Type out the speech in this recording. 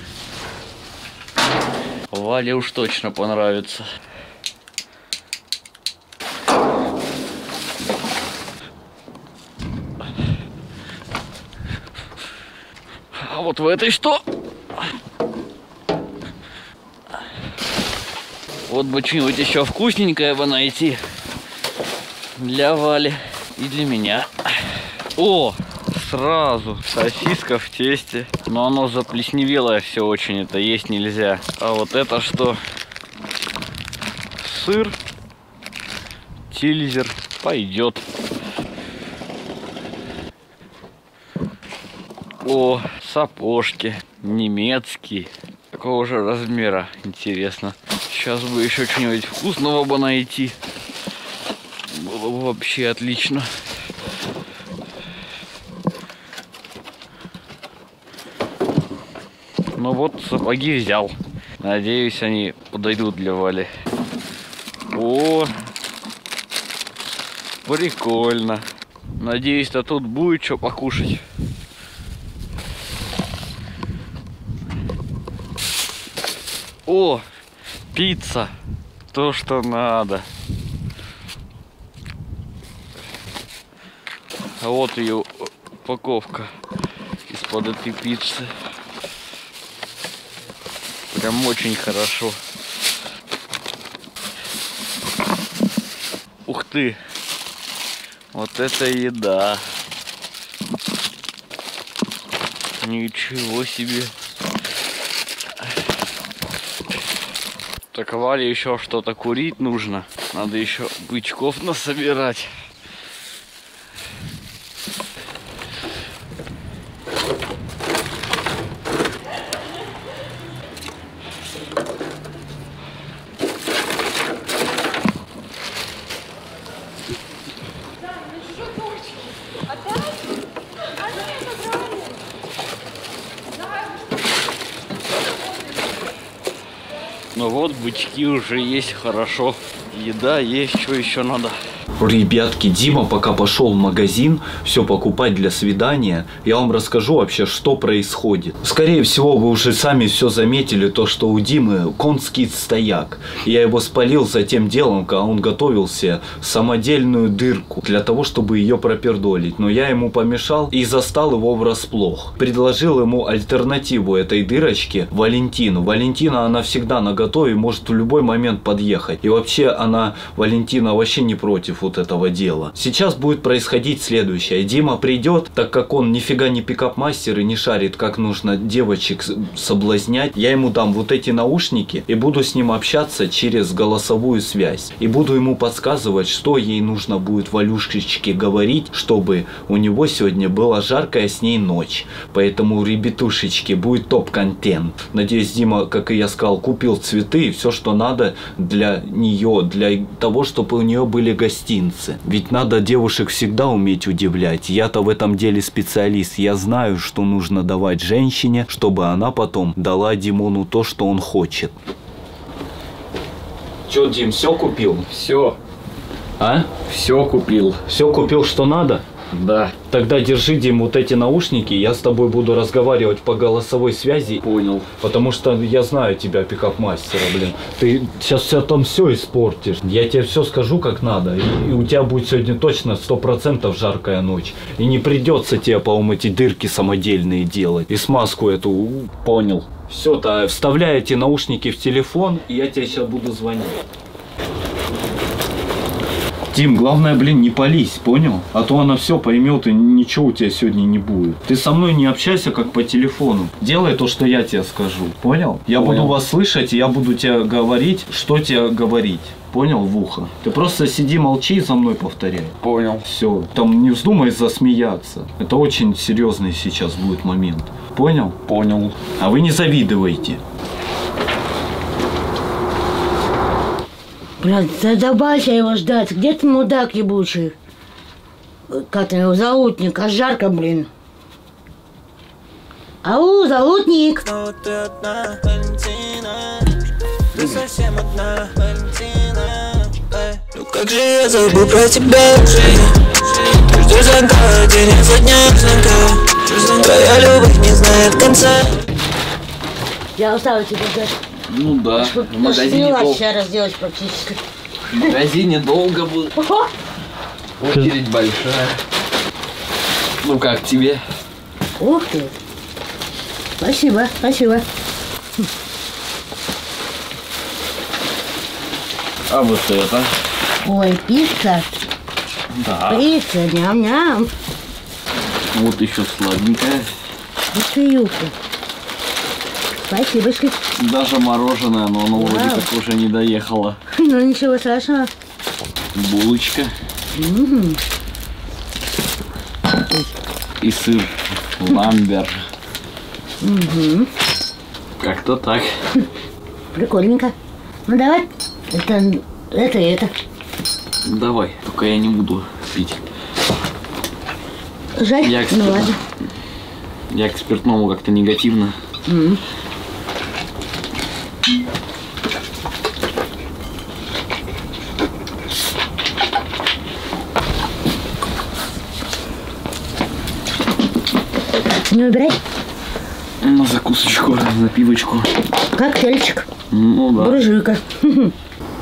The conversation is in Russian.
Вале уж точно понравится. А вот в этой что? Вот бы что-нибудь еще вкусненькое бы найти. Для Вали и для меня. О, сразу сосиска в тесте. Но оно заплесневелое все очень, это есть нельзя. А вот это что? Сыр. Тильзер. Пойдет. О, сапожки. Немецкие. Какого же размера? Интересно. Сейчас бы еще что-нибудь вкусного бы найти. Было бы вообще отлично. Ну вот, сапоги взял. Надеюсь, они подойдут для Вали. О, прикольно. Надеюсь, то тут будет что покушать. О, пицца. То, что надо. А вот ее упаковка из-под этой пиццы. Прям очень хорошо. Ух ты! Вот это еда! Ничего себе! Так Вале еще что-то курить нужно. Надо еще бычков насобирать. Ну вот, бычки уже есть хорошо. Еда есть, что еще надо. Ребятки, Дима пока пошел в магазин все покупать для свидания. Я вам расскажу вообще, что происходит. Скорее всего, вы уже сами все заметили, то, что у Димы конский стояк. Я его спалил за тем делом, когда он готовился самодельную дырку для того, чтобы ее пропердолить. Но я ему помешал и застал его врасплох. Предложил ему альтернативу этой дырочке Валентину. Валентина, она всегда на готове, может в любой момент подъехать. И вообще, она, Валентина, вообще не против вот этого дела. Сейчас будет происходить следующее. Дима придет, так как он нифига не пикап-мастер и не шарит, как нужно девочек соблазнять, я ему дам вот эти наушники и буду с ним общаться через голосовую связь. И буду ему подсказывать, что ей нужно будет Валюшечке говорить, чтобы у него сегодня была жаркая с ней ночь. Поэтому, ребятушечки, будет топ-контент. Надеюсь, Дима, как и я сказал, купил цветы и все, что надо для нее, для того, чтобы у нее были гостинцы. Ведь надо девушек всегда уметь удивлять. Я-то в этом деле специалист. Я знаю, что нужно давать женщине, чтобы она потом дала Димону то, что он хочет. Че, Дим, все купил? Все, А? все купил. Все купил, что надо? Да, Тогда держи, Дим, вот эти наушники, я с тобой буду разговаривать по голосовой связи. понял. Потому что я знаю тебя, пикап-мастера, блин. Ты сейчас все там все испортишь. Я тебе все скажу, как надо. И, и у тебя будет сегодня точно сто процентов жаркая ночь. И не придется тебе, по-моему, эти дырки самодельные делать. И смазку эту. Понял. Все, то вставляй эти наушники в телефон, и я тебе сейчас буду звонить. Тим, главное, блин, не пались, понял? А то она все поймет и ничего у тебя сегодня не будет. Ты со мной не общайся как по телефону. Делай то, что я тебе скажу. Понял? Я Понял. буду вас слышать, и я буду тебе говорить, что тебе говорить. Понял, в ухо? Ты просто сиди, молчи и за мной повторяй. Понял. Все, там не вздумай засмеяться. Это очень серьезный сейчас будет момент. Понял? Понял. А вы не завидуете. Блядь, задолбайся его ждать. Где ты, мудак ебучий? Как его, залутник? А жарко, блин. Ау, залутник. Снова ты одна, Валентина Ты совсем одна, Валентина Эй. Ну как же я забыл про тебя, Ты ждешь звонка, день за дня звонка Твоя любовь не знает конца Я устала тебя ждать. Ну да, в Аж магазине, дол- вся разделась практически. в магазине долго. Ого! Очередь большая. Ну как тебе? Ух ты. Спасибо, спасибо. А вот это? Ой, пицца. Да. Пицца, ням-ням. Вот еще сладенькая. Ты, юбка. Спасибо, Даже мороженое, но оно вроде Вау. как уже не доехало. Ну ничего страшного. Булочка. И сыр ламбер. Как-то так. Прикольненько. Ну давай. Это, это, и это. Давай, только я не буду пить. Жаль. Я, ну кстати, ладно. Я к спиртному как-то негативно. Не убирай. На закусочку, на пивочку. Коктейльчик. Ну да. Буржуйка.